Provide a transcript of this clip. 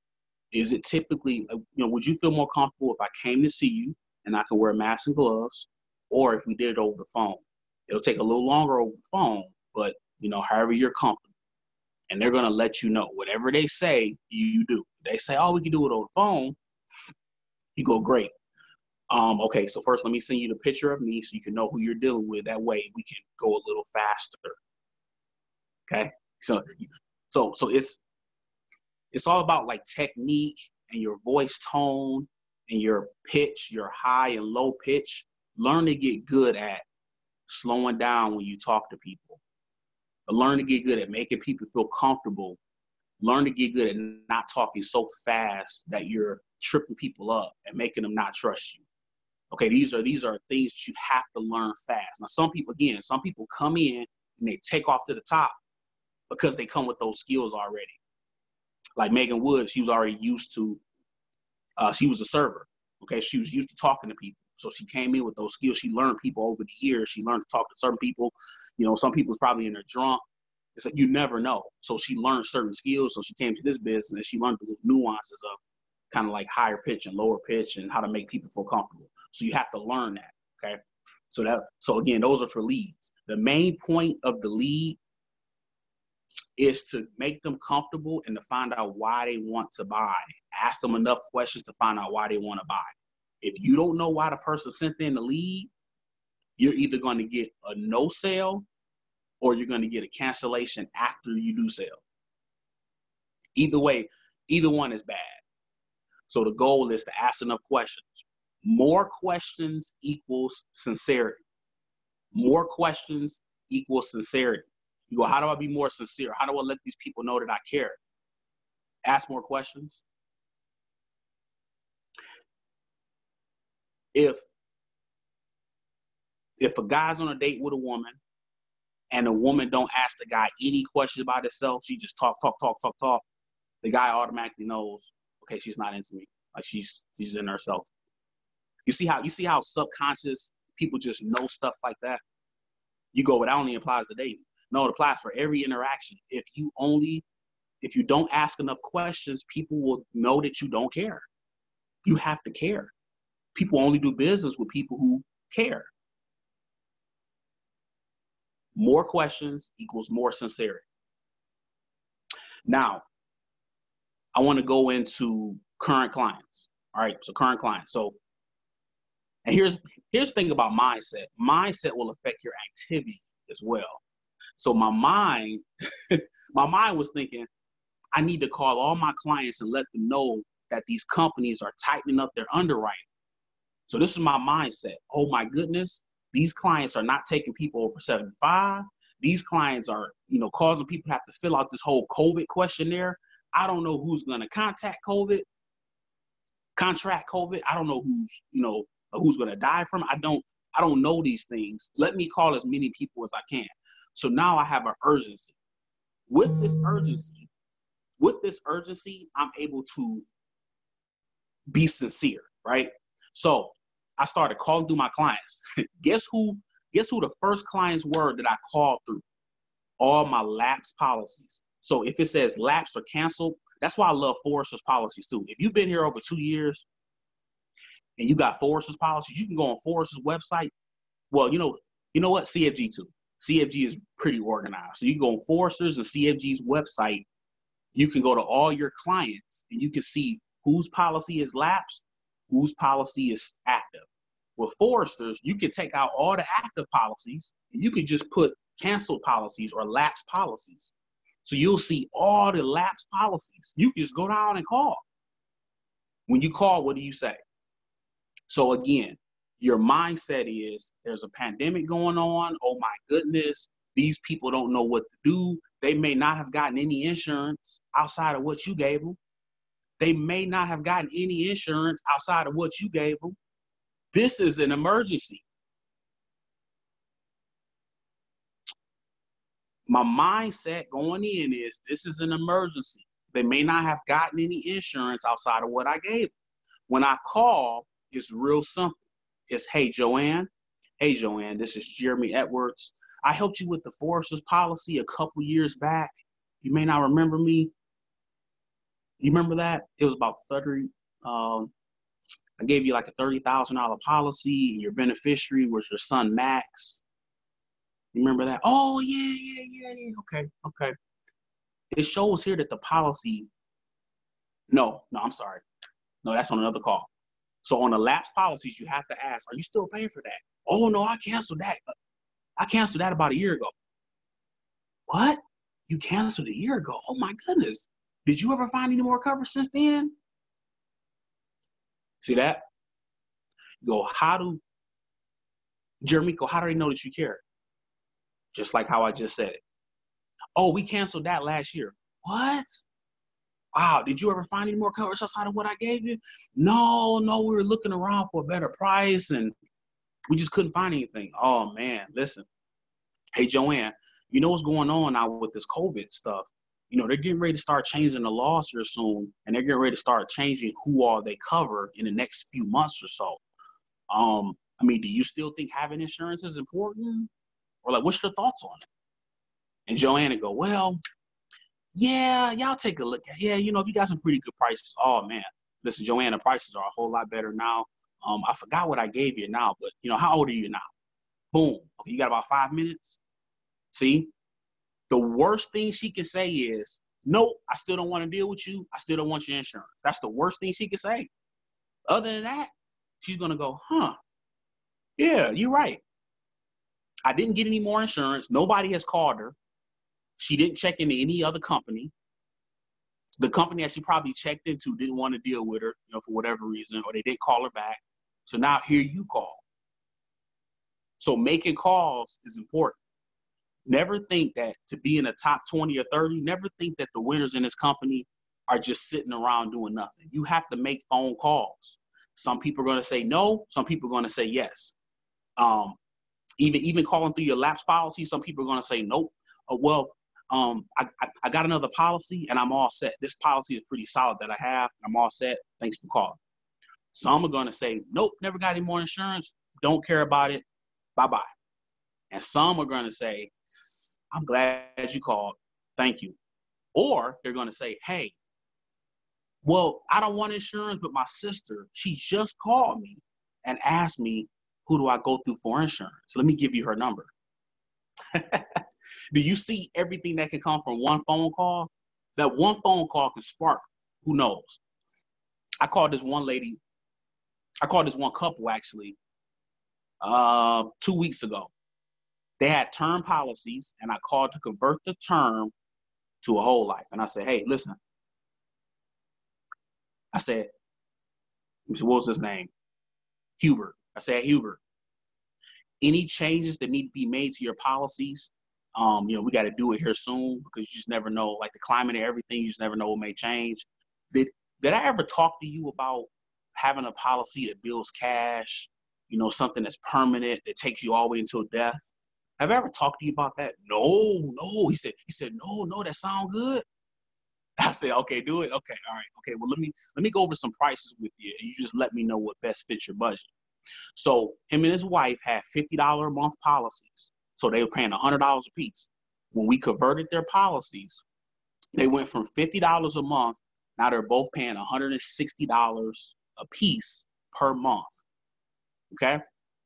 Is it typically, uh, you know, would you feel more comfortable if I came to see you and I can wear a mask and gloves, or if we did it over the phone? It'll take a little longer over the phone, but you know, however you're comfortable. And they're gonna let you know. Whatever they say, you do. They say, oh, we can do it on the phone. You go, great. Um, okay, so first let me send you the picture of me so you can know who you're dealing with. That way we can go a little faster. Okay. So so so it's it's all about like technique and your voice tone and your pitch, your high and low pitch. Learn to get good at slowing down when you talk to people. Learn to get good at making people feel comfortable. Learn to get good at not talking so fast that you're tripping people up and making them not trust you. Okay, these are these are things that you have to learn fast. Now, some people again, some people come in and they take off to the top because they come with those skills already. Like Megan Wood, she was already used to. Uh, she was a server. Okay, she was used to talking to people, so she came in with those skills. She learned people over the years. She learned to talk to certain people. You know, some people's probably in their drunk. It's like you never know. So she learned certain skills. So she came to this business and she learned the nuances of kind of like higher pitch and lower pitch and how to make people feel comfortable. So you have to learn that. Okay. So that so again, those are for leads. The main point of the lead is to make them comfortable and to find out why they want to buy. Ask them enough questions to find out why they want to buy. If you don't know why the person sent in the lead, you're either going to get a no sale or you're going to get a cancellation after you do sell. Either way, either one is bad. So the goal is to ask enough questions. More questions equals sincerity. More questions equals sincerity. You go, how do I be more sincere? How do I let these people know that I care? Ask more questions. If if a guy's on a date with a woman and the woman don't ask the guy any questions about herself, she just talk, talk, talk, talk, talk, the guy automatically knows, okay, she's not into me. Like she's she's in herself. You see how you see how subconscious people just know stuff like that. You go, it only applies to dating. No, it applies for every interaction. If you only if you don't ask enough questions, people will know that you don't care. You have to care. People only do business with people who care. More questions equals more sincerity. Now, I want to go into current clients. All right, so current clients. So and here's here's the thing about mindset. Mindset will affect your activity as well. So my mind, my mind was thinking, I need to call all my clients and let them know that these companies are tightening up their underwriting. So this is my mindset. Oh my goodness, these clients are not taking people over 75. These clients are, you know, causing people to have to fill out this whole COVID questionnaire. I don't know who's going to contact COVID, contract COVID. I don't know who's, you know, who's going to die from. I don't I don't know these things. Let me call as many people as I can. So now I have an urgency. With this urgency, with this urgency, I'm able to be sincere, right? So I started calling through my clients. guess who? Guess who the first clients were that I called through? All my lapse policies. So if it says lapse or canceled, that's why I love Foresters policies too. If you've been here over two years, and you got Foresters policies, you can go on Foresters website. Well, you know, you know what? CFG too. CFG is pretty organized. So you can go on Foresters and CFG's website. You can go to all your clients and you can see whose policy is lapsed, whose policy is active. With foresters, you can take out all the active policies and you can just put canceled policies or lapsed policies. So you'll see all the lapsed policies. You just go down and call. When you call, what do you say? So again, your mindset is there's a pandemic going on. Oh my goodness, these people don't know what to do. They may not have gotten any insurance outside of what you gave them. They may not have gotten any insurance outside of what you gave them. This is an emergency. My mindset going in is this is an emergency. They may not have gotten any insurance outside of what I gave them. When I call, it's real simple. It's hey Joanne, hey Joanne, this is Jeremy Edwards. I helped you with the Foresters policy a couple years back. You may not remember me. You remember that? It was about 30. Um, I gave you like a thirty thousand dollar policy. And your beneficiary was your son Max. You remember that? Oh yeah, yeah, yeah, yeah. Okay, okay. It shows here that the policy. No, no, I'm sorry. No, that's on another call. So on the lapse policies, you have to ask, are you still paying for that? Oh no, I canceled that. I canceled that about a year ago. What? You canceled a year ago? Oh my goodness. Did you ever find any more coverage since then? See that? You go, how do Jeremeko, how do they know that you care? Just like how I just said it. Oh, we canceled that last year. What? Wow, did you ever find any more coverage outside of what I gave you? No, no, we were looking around for a better price and we just couldn't find anything. Oh man, listen. Hey Joanne, you know what's going on now with this COVID stuff? You know, they're getting ready to start changing the laws here soon, and they're getting ready to start changing who all they cover in the next few months or so. Um, I mean, do you still think having insurance is important? Or like what's your thoughts on it? And Joanna go, Well, yeah, y'all take a look at yeah, you know, if you got some pretty good prices. Oh man, listen, Joanna, prices are a whole lot better now. Um, I forgot what I gave you now, but you know, how old are you now? Boom. Okay, you got about five minutes. See, the worst thing she can say is, "Nope, I still don't want to deal with you. I still don't want your insurance." That's the worst thing she can say. Other than that, she's gonna go, "Huh? Yeah, you're right. I didn't get any more insurance. Nobody has called her. She didn't check into any other company the company that she probably checked into didn't want to deal with her, you know, for whatever reason, or they didn't call her back. So now here you call. So making calls is important. Never think that to be in the top 20 or 30, never think that the winners in this company are just sitting around doing nothing. You have to make phone calls. Some people are going to say no, some people are going to say yes. Um, even even calling through your lapse policy, some people are going to say nope. Uh, well, um, I, I, I, got another policy and I'm all set. This policy is pretty solid that I have. I'm all set. Thanks for calling. Some are going to say, nope, never got any more insurance. Don't care about it. Bye bye. And some are going to say, I'm glad you called. Thank you. Or they're going to say, hey, well, I don't want insurance, but my sister, she just called me and asked me, who do I go through for insurance? Let me give you her number. Do you see everything that can come from one phone call? That one phone call can spark. Who knows? I called this one lady. I called this one couple actually. Uh, two weeks ago. They had term policies, and I called to convert the term to a whole life. And I said, "Hey, listen." I said, "What was his name?" Hubert. I said, "Hubert, any changes that need to be made to your policies, um, you know, we got to do it here soon because you just never know, like the climate and everything, you just never know what may change. Did did I ever talk to you about having a policy that builds cash? You know, something that's permanent that takes you all the way until death. Have I ever talked to you about that? No, no. He said, he said, no, no, that sound good. I said, okay, do it. Okay, all right. Okay, well, let me let me go over some prices with you, and you just let me know what best fits your budget. So him and his wife had fifty dollar a month policies. So they were paying $100 a piece. When we converted their policies, they went from $50 a month. Now they're both paying $160 a piece per month. Okay?